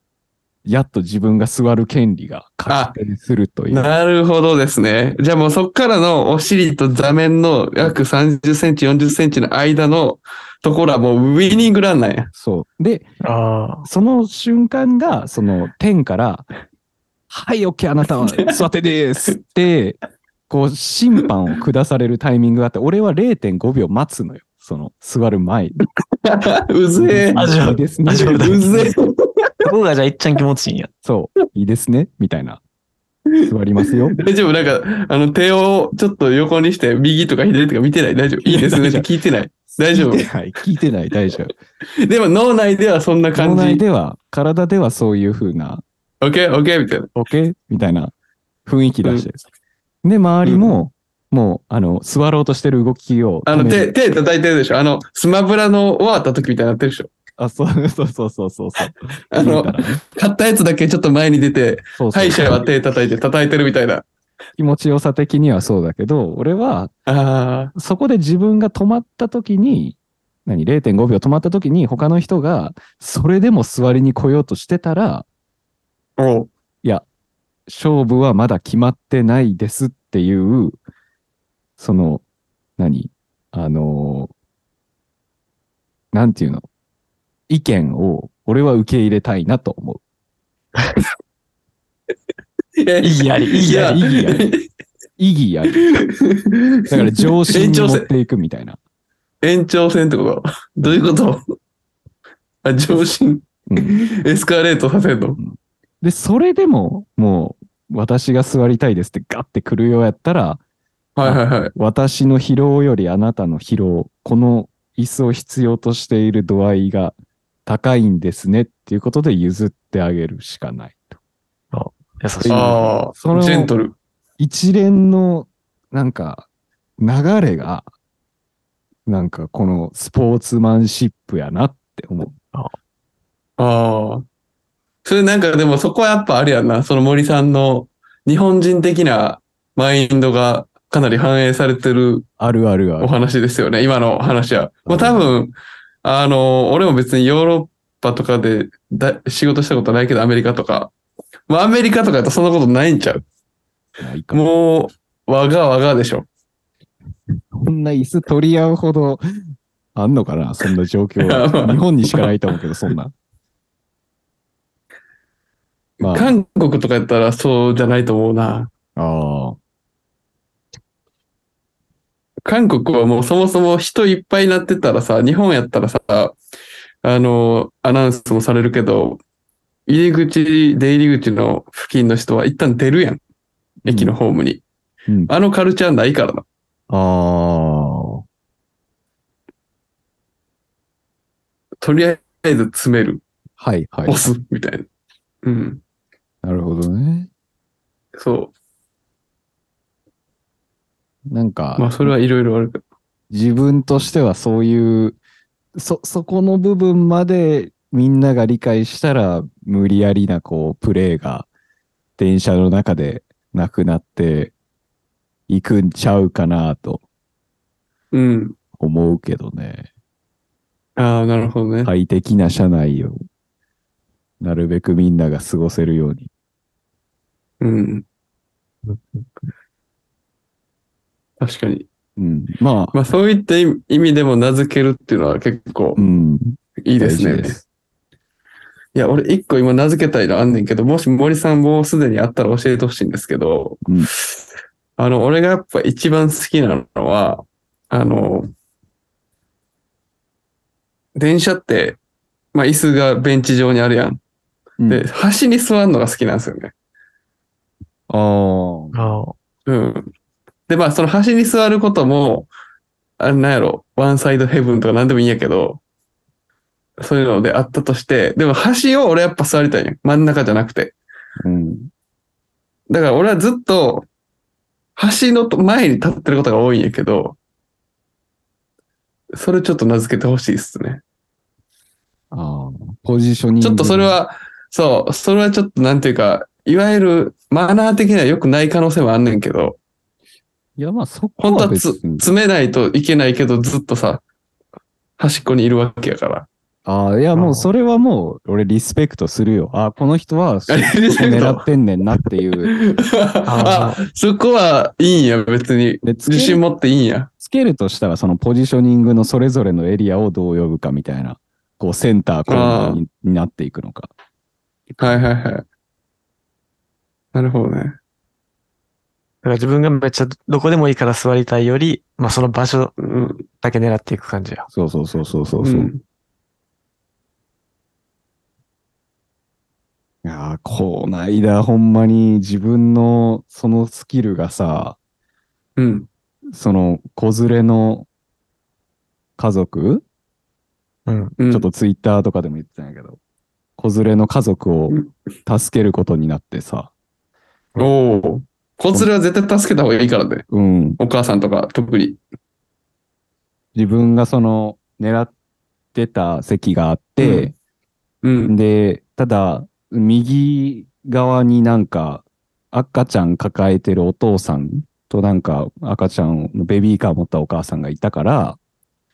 やっと自分が座る権利が確定するという。なるほどですね。じゃあもうそっからのお尻と座面の約30センチ、40センチの間のところはもうウィニングランなんや。 そう。で、あその瞬間が、その天から、はい、オッケー、あな たは座ってですって、こう、審判を下されるタイミングがあって、俺は0.5秒待つのよ。その、座る前に。うぜえ。あじゃあいいですねあじゃあ。うぜえ。そこがじゃあいっちゃん気持ちいいんや。そう、いいですね、みたいな。座りますよ。大丈夫なんか、あの、手をちょっと横にして、右とか左とか見てない大丈夫いいですねって聞いてない。大 丈夫聞いてない、聞いてない、大丈夫。でも脳内ではそんな感脳内じ。では、体ではそういう風な、オッケーオッケーみたいな。 OK? みたいな雰囲気出してる。で、周りも、もう、あの、座ろうとしてる動きを。あの、手、、手叩いてるでしょあの、スマブラの終わった時みたいになってるでしょあ、そうそうそうそうそうそう。あの見たらね買ったやつだけちょっと前に出て、そうそう敗者は手叩いて叩いてるみたいな。気持ちよさ的にはそうだけど、俺は、あそこで自分が止まった時に、何、0.5秒止まった時に、他の人が、それでも座りに来ようとしてたら、あ、おう勝負はまだ決まってないですっていう、その、何あのーなんていうの意見を俺は受け入れたいなと思う。え意義あり、意義あやり。意義あ意義ある。だから上心延に長持戦っていくみたいな。延長戦ってことどういうことあ、上進うん、エスカレートさせるので、それでももう私が座りたいですってガッて来るようやったら、はいはいはい。私の疲労よりあなたの疲労、この椅子を必要としている度合いが高いんですねっていうことで譲ってあげるしかないと。優しい。あそれあ、をジェントル。一連のなんか流れが、なんかこのスポーツマンシップやなって思う。ああ。それなんかでもそこはやっぱあれやんな。その森さんの日本人的なマインドがかなり反映されてるあるあるあおる。話ですよね。今の話は。もう多分、あの、俺も別にヨーロッパとかでだ仕事したことないけど、アメリカとか。まあアメリカとかやとそんなことないんちゃうないかももう、わがわがでしょ。こんな椅子取り合うほどあんのかなそんな状況。 日本にしかないと思うけど、そんな。まあ韓国とかやったらそうじゃないと思うな。ああ。韓国はもうそもそも人いっぱいになってたらさ、日本やったらさ、あの、アナウンスもされるけど、入り口、出入り口の付近の人は一旦出るやん。駅のホームに。うん。あのカルチャーないからな。ああ。とりあえず詰める。はいはい押。す。みたいな。うん。なるほどね。そなんかう。、まあそれはいろいろあるけど。自分としてはそういう、そ、そこの部分までみんなが理解したら、無理やりなこう、プレーが電車の中でなくなっていくんちゃうかなとうん。思うけどね。ああ、なるほど ね。快適な車内を、なるべくみんなが過ごせるように。うん。確かに。うん。まあ、まあそういった意味でも名付けるっていうのは結構うん。いいですね。大事ですいや、俺一個今名付けたいのあんねんけど、もし森さんもうすでにあったら教えてほしいんですけど、うんあの、俺がやっぱ一番好きなのは、あの、電車って、まあ、椅子がベンチ上にあるやん。うんで、端に座るのが好きなんですよね。ああ。ああうん。で、まあ、その端に座ることも、あなんやろ、ワンサイドヘブンとかなんでもいいんやけど、そういうのであったとして、でも端を俺やっぱ座りたいんよ真ん中じゃなくて。うん。だから俺はずっと、橋のと前に立ってることが多いんやけど、それちょっと名付けてほしいっすね。あーポジショニング。ちょっとそれ、は、そう、それはちょっとなんていうか、いわゆるマナー的には良くない可能性もあんねんけど、いや、まあそこ本当はは別つに。詰めないといけないけど、ずっとさ、端っこにいるわけやから。ああ、いや、もあーうそれはもう、俺リスペクトするよ。ああ、この人は、そこ狙ってんねんなっていう。 あ、そこはいいんや、別に。で、つけ自信る持っていいんや。つけるとしたら、そのポジショニングのそれぞれのエリアをどう呼ぶかみたいな、こう、センター、コーナーにになっていくのか。はいはいはい。なるほどね。だから自分がめっちゃどこでもいいから座りたいより、まあその場所うん。だけ狙っていく感じや。そうそうそうそうそうそう。んいやー、こないだほんまに自分のそのスキルがさ、うん。その子連れの家族、うん。うんちょっとツイッターとかでも言ってたんやけど、子連れの家族を助けることになってさ、おお。子連れは絶対助けた方がいいからね。うん、お母さんとか特に。自分がその狙ってた席があって、うん。で、ただ右側になんか赤ちゃん抱えてるお父さんとなんか赤ちゃんのベビーカー持ったお母さんがいたから、